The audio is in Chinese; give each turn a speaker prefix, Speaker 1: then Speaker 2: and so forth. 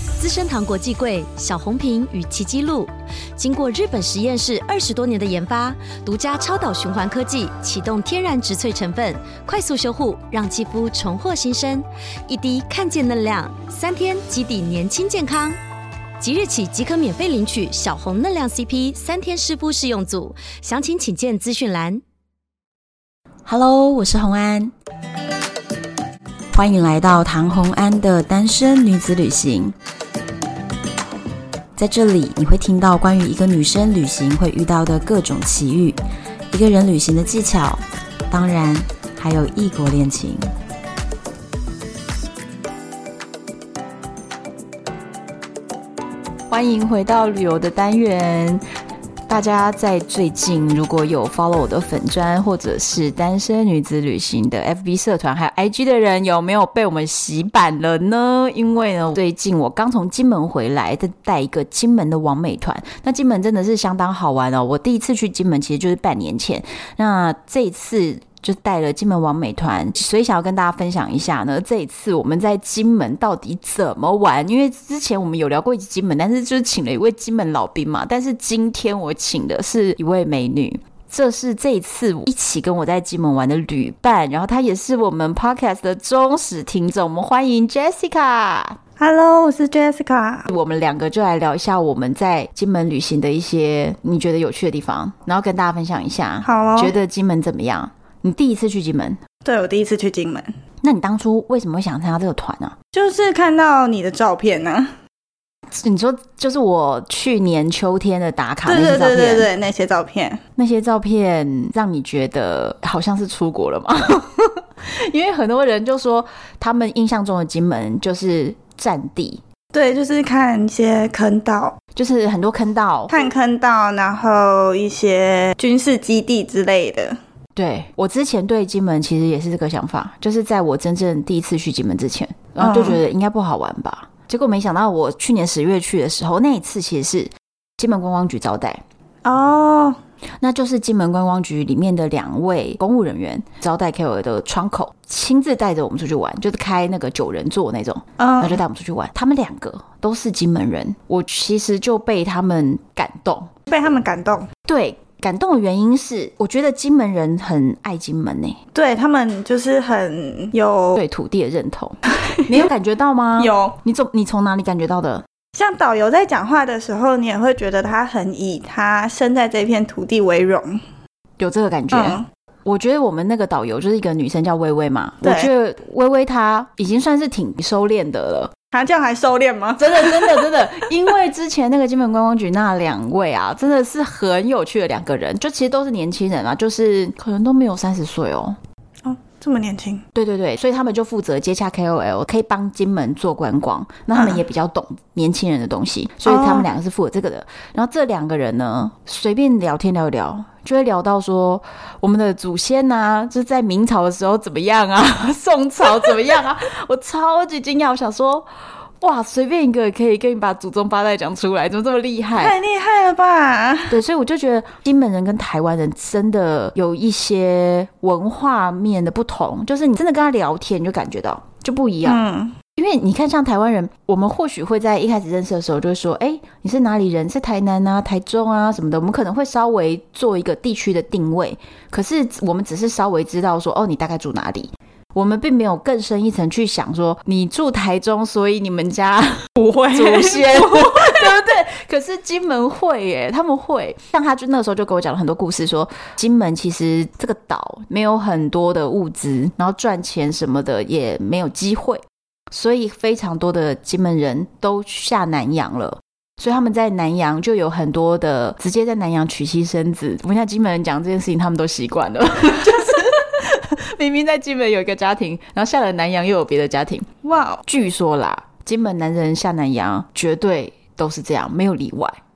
Speaker 1: 资生堂国际柜小红瓶与奇迹露，经过日本实验室二十多年的研发，独家超导循环科技启动天然植萃成分，快速修护，让肌肤重获新生。一滴看见嫩亮，三天肌底年轻健康。即日起即可免费领取小红嫩亮 CP 三天湿敷试用组，详情请见资讯栏。
Speaker 2: Hello，我是红安，欢迎来到唐红安的单身女子旅行。在这里，你会听到关于一个女生旅行会遇到的各种奇遇，一个人旅行的技巧，当然还有异国恋情。欢迎回到旅游的单元。大家在最近如果有 follow 我的粉砖或者是单身女子旅行的 FB 社团还有 IG 的人，有没有被我们洗版了呢？因为呢，最近我刚从金门回来，再带一个金门的王美团。那金门真的是相当好玩哦！我第一次去金门其实就是半年前，那这一次。就带了金门王美团，所以想要跟大家分享一下呢。这一次我们在金门到底怎么玩？因为之前我们有聊过一集金门，但是就是请了一位金门老兵嘛。但是今天我请的是一位美女，这是这一次一起跟我在金门玩的旅伴，然后她也是我们 podcast 的忠实听众。我们欢迎 Jessica。
Speaker 3: Hello，我是 Jessica。
Speaker 2: 我们两个就来聊一下我们在金门旅行的一些你觉得有趣的地方，然后跟大家分享一下。
Speaker 3: 好哦
Speaker 2: 觉得金门怎么样？你第一次去金门，
Speaker 3: 对我第一次去金门，
Speaker 2: 那你当初为什么会想参加这个团呢、啊
Speaker 3: 就是看到你的照片呢、
Speaker 2: 你说就是我去年秋天的打卡
Speaker 3: 对
Speaker 2: 那些
Speaker 3: 对
Speaker 2: 照片，
Speaker 3: 对对对，那些照片，
Speaker 2: 那些照片让你觉得好像是出国了吗？ 因为很多人就说他们印象中的金门就是战地，
Speaker 3: 对，就是看一些坑道，
Speaker 2: 就是很多坑道。
Speaker 3: 看坑道，然后一些军事基地之类的。
Speaker 2: 对我之前对金门其实也是这个想法，就是在我真正第一次去金门之前，然后就觉得应该不好玩吧。结果没想到我去年十月去的时候，那一次其实是金门观光局招待，
Speaker 3: 哦，
Speaker 2: 那就是金门观光局里面的两位公务人员招待 KOL 的窗口，亲自带着我们出去玩，就是开那个九人座那种，然后就
Speaker 3: 嗯，
Speaker 2: 带我们出去玩。他们两个都是金门人，我其实就被他们感动。
Speaker 3: 被他们感动，
Speaker 2: 对，感动的原因是，我觉得金门人很爱金门呢、欸
Speaker 3: 对他们就是很有
Speaker 2: 对土地的认 同，你有感觉到吗？，
Speaker 3: 有，
Speaker 2: 你从你从哪里感觉到的？
Speaker 3: 像导游在讲话的时候，你也会觉得他很以他生在这片土地为荣。
Speaker 2: 有这个感觉？
Speaker 3: 嗯，
Speaker 2: 我觉得我们那个导游就是一个女生叫薇薇嘛，我
Speaker 3: 对
Speaker 2: 觉得薇薇她已经算是挺收敛的了。
Speaker 3: 他这样还收敛吗？
Speaker 2: 真的，真的，真的， 因为之前那个金门观光局那两位啊，真的是很有趣的两个人，就其实都是年轻人啊，就是可能都没有三十岁哦。
Speaker 3: 哦，这么年轻，
Speaker 2: 对对对，所以他们就负责接洽 KOL，可以帮金门做观光。那他们
Speaker 3: 嗯
Speaker 2: 也比较懂年轻人的东西，所以他们两个是负责这个的。然后这两个人呢，随便聊天聊一聊，就会聊到说我们的祖先呐、就是在明朝的时候怎么样啊， 宋朝怎么样啊，我超级惊讶，我想说。哇，随便一个也可以跟你把祖宗八代讲出来，怎么这么厉害？
Speaker 3: 太厉害了吧！
Speaker 2: 对，所以我就觉得金门人跟台湾人真的有一些文化面的不同，就是你真的跟他聊天，你就感觉到就不一样。
Speaker 3: 嗯，
Speaker 2: 因为你看，像台湾人，我们或许会在一开始认识的时候就会说：“哎，你是哪里人？是台南啊、台中啊什么的。”我们可能会稍微做一个地区的定位，可是我们只是稍微知道说：“哦，你大概住哪里。”我们并没有更深一层去想说你住台中，所以你们家
Speaker 3: 不会
Speaker 2: 祖先， 对不对？可是金门会耶，他们会。像他就那时候就跟我讲了很多故事说，金门其实这个岛没有很多的物资，然后赚钱什么的也没有机会，所以非常多的金门人都下南洋了。所以他们在南洋就有很多的直接在南洋娶妻生子。我跟你讲，金门人讲这件事情，他们都习惯了， 就是明明在金门有一个家庭，然后下了南洋又有别的家庭。
Speaker 3: 哇哦，
Speaker 2: 据说啦，金门男人下南洋绝对都是这样，没有例外。